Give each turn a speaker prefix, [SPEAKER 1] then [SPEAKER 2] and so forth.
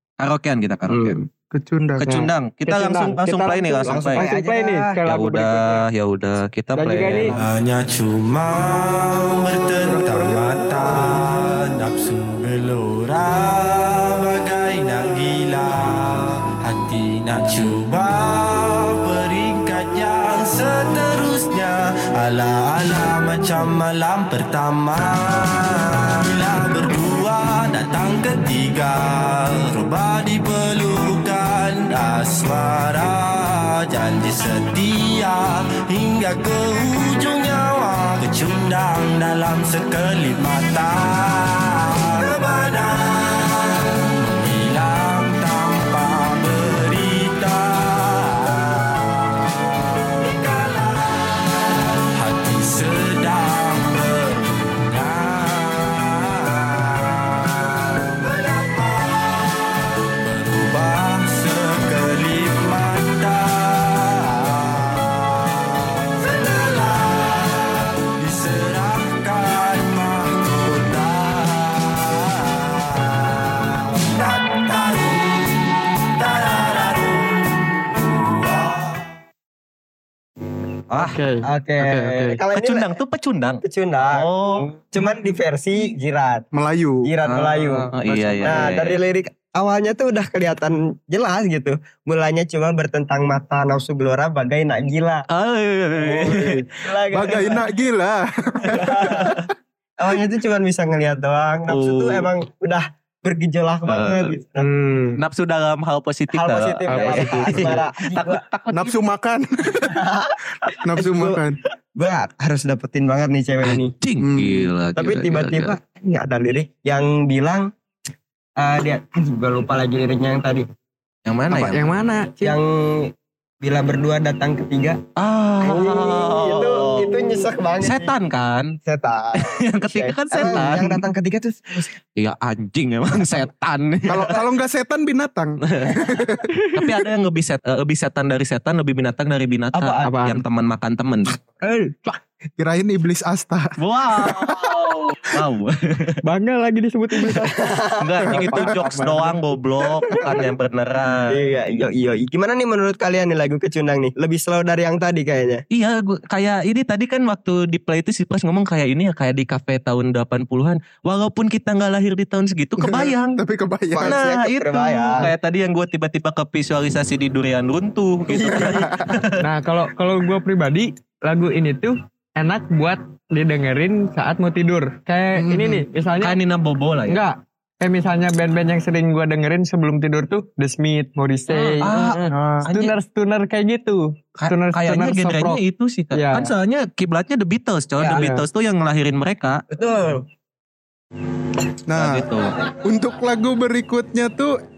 [SPEAKER 1] Karaokean kita
[SPEAKER 2] Hmm.
[SPEAKER 1] karaokean.
[SPEAKER 3] Kecundang.
[SPEAKER 1] Kecundang. Kita
[SPEAKER 4] Kecundang.
[SPEAKER 1] langsung langsung
[SPEAKER 4] Kita
[SPEAKER 1] play nih langsung play.
[SPEAKER 4] Langsung play nih ke
[SPEAKER 1] Ya
[SPEAKER 4] lagu berikutnya.
[SPEAKER 1] udah, ya udah kita
[SPEAKER 4] Dan juga
[SPEAKER 1] play.
[SPEAKER 4] nih
[SPEAKER 5] Hanya cuma bertentang mata Nafsu gelora bagai nak gila Hati nak cuba peringkat yang seterusnya Ala-ala macam malam pertama Bila berdua datang ketiga Roba di pelukan asmara Janji setia hingga ke ujung nyawa Kecundang dalam sekelip mata Terbenang hilang tanpa berita Kala hati sedang berbunga Berubah sekelip mata Setelah diserahkan mahkota Tatarum, tarararum
[SPEAKER 4] Oke.
[SPEAKER 2] Oke.
[SPEAKER 4] Oke, oke.
[SPEAKER 2] Kalau ini
[SPEAKER 1] Kecundang tuh pecundang.
[SPEAKER 2] Kecundang.
[SPEAKER 1] Oh,
[SPEAKER 2] Cuman di versi Girat.
[SPEAKER 3] Melayu.
[SPEAKER 2] Girat Melayu.
[SPEAKER 1] oh, iya iya.
[SPEAKER 2] Nah,
[SPEAKER 1] iya.
[SPEAKER 2] dari lirik awalnya tuh udah kelihatan jelas gitu. Mulanya cuma bertentang mata nafsu gelora bagai nak gila.
[SPEAKER 1] Oh, Eh,
[SPEAKER 2] Gila, gitu.
[SPEAKER 3] Bagai nak gila.
[SPEAKER 2] Awalnya tuh cuma bisa ngelihat doang. Nafsu tuh
[SPEAKER 1] Oh. Eh,
[SPEAKER 2] emang udah bergejolak banget gitu.
[SPEAKER 4] Hmm.
[SPEAKER 1] nafsu dalam hal positif.
[SPEAKER 2] Hal
[SPEAKER 1] dah.
[SPEAKER 2] positif
[SPEAKER 1] Hal
[SPEAKER 2] ya,
[SPEAKER 1] positif.
[SPEAKER 2] asmara.
[SPEAKER 1] Takut takut.
[SPEAKER 3] Nafsu makan. Nafsu makan.
[SPEAKER 2] Gue harus dapetin banget nih cewek ini.
[SPEAKER 1] Cing,
[SPEAKER 3] Hmm.
[SPEAKER 1] gila,
[SPEAKER 2] Tapi
[SPEAKER 1] gila,
[SPEAKER 2] tiba-tiba
[SPEAKER 1] gila,
[SPEAKER 2] nggak ada lirik yang bilang eh dia gue lupa lagi liriknya yang tadi.
[SPEAKER 1] gila. yang mana
[SPEAKER 4] Apa,
[SPEAKER 1] ya?
[SPEAKER 4] yang mana? Cil?
[SPEAKER 2] Yang bila berdua datang ketiga.
[SPEAKER 1] Ah,
[SPEAKER 2] Iya, Itu itu nyesek banget. sih.
[SPEAKER 1] Oh. setan kan?
[SPEAKER 2] Setan.
[SPEAKER 1] Yang ketiga kan
[SPEAKER 2] Emang
[SPEAKER 1] setan.
[SPEAKER 2] Yang datang ketiga tuh
[SPEAKER 1] Iya anjing emang setan.
[SPEAKER 3] Kalau kalau nggak setan binatang.
[SPEAKER 1] Tapi ada yang lebih set, eh, lebih setan dari setan, lebih binatang dari binatang.
[SPEAKER 2] Apaan?
[SPEAKER 4] Apaan?
[SPEAKER 1] Yang teman makan temen.
[SPEAKER 3] Kirain iblis asta.
[SPEAKER 1] Wow. wow.
[SPEAKER 4] Bangga lagi disebut iblis.
[SPEAKER 1] Enggak, anjing itu jokes doang goblok, bukan yang beneran.
[SPEAKER 2] Iya, iya, iya. Gimana nih menurut kalian nih lagu kecundang nih? Lebih slow dari yang tadi kayaknya.
[SPEAKER 1] Iya, gua, kayak ini tadi kan waktu di play itu si Pras ngomong kayak ini ya kayak di kafe tahun 80-an. Walaupun kita nggak lahir di tahun segitu kebayang.
[SPEAKER 3] Tapi kebayang.
[SPEAKER 2] Vibes-nya
[SPEAKER 1] Nah
[SPEAKER 2] ke-
[SPEAKER 1] itu
[SPEAKER 2] terbayang.
[SPEAKER 1] kayak tadi yang gue tiba-tiba ke visualisasi di durian runtuh gitu kan.
[SPEAKER 4] Nah kalau kalau gue pribadi lagu ini tuh enak buat didengerin saat mau tidur. Kayak
[SPEAKER 3] Hmm.
[SPEAKER 4] ini nih misalnya
[SPEAKER 1] Kayak Nina Bobo lah ya.
[SPEAKER 4] enggak. Kayak misalnya band-band yang sering gue dengerin sebelum tidur tuh The Smith, Morrissey,
[SPEAKER 3] Ah,
[SPEAKER 1] Ah, anjing.
[SPEAKER 4] tuner tuner kayak gitu.
[SPEAKER 1] Ka-
[SPEAKER 4] Tuner-
[SPEAKER 1] kayaknya
[SPEAKER 4] tuner soft
[SPEAKER 1] genrenya
[SPEAKER 4] rock.
[SPEAKER 1] itu sih Kak.
[SPEAKER 4] Iya.
[SPEAKER 1] kan soalnya kiblatnya The Beatles coy
[SPEAKER 2] Iya.
[SPEAKER 1] The Beatles tuh yang ngelahirin mereka
[SPEAKER 2] Betul.
[SPEAKER 3] Nah,
[SPEAKER 1] gitu
[SPEAKER 3] untuk lagu berikutnya tuh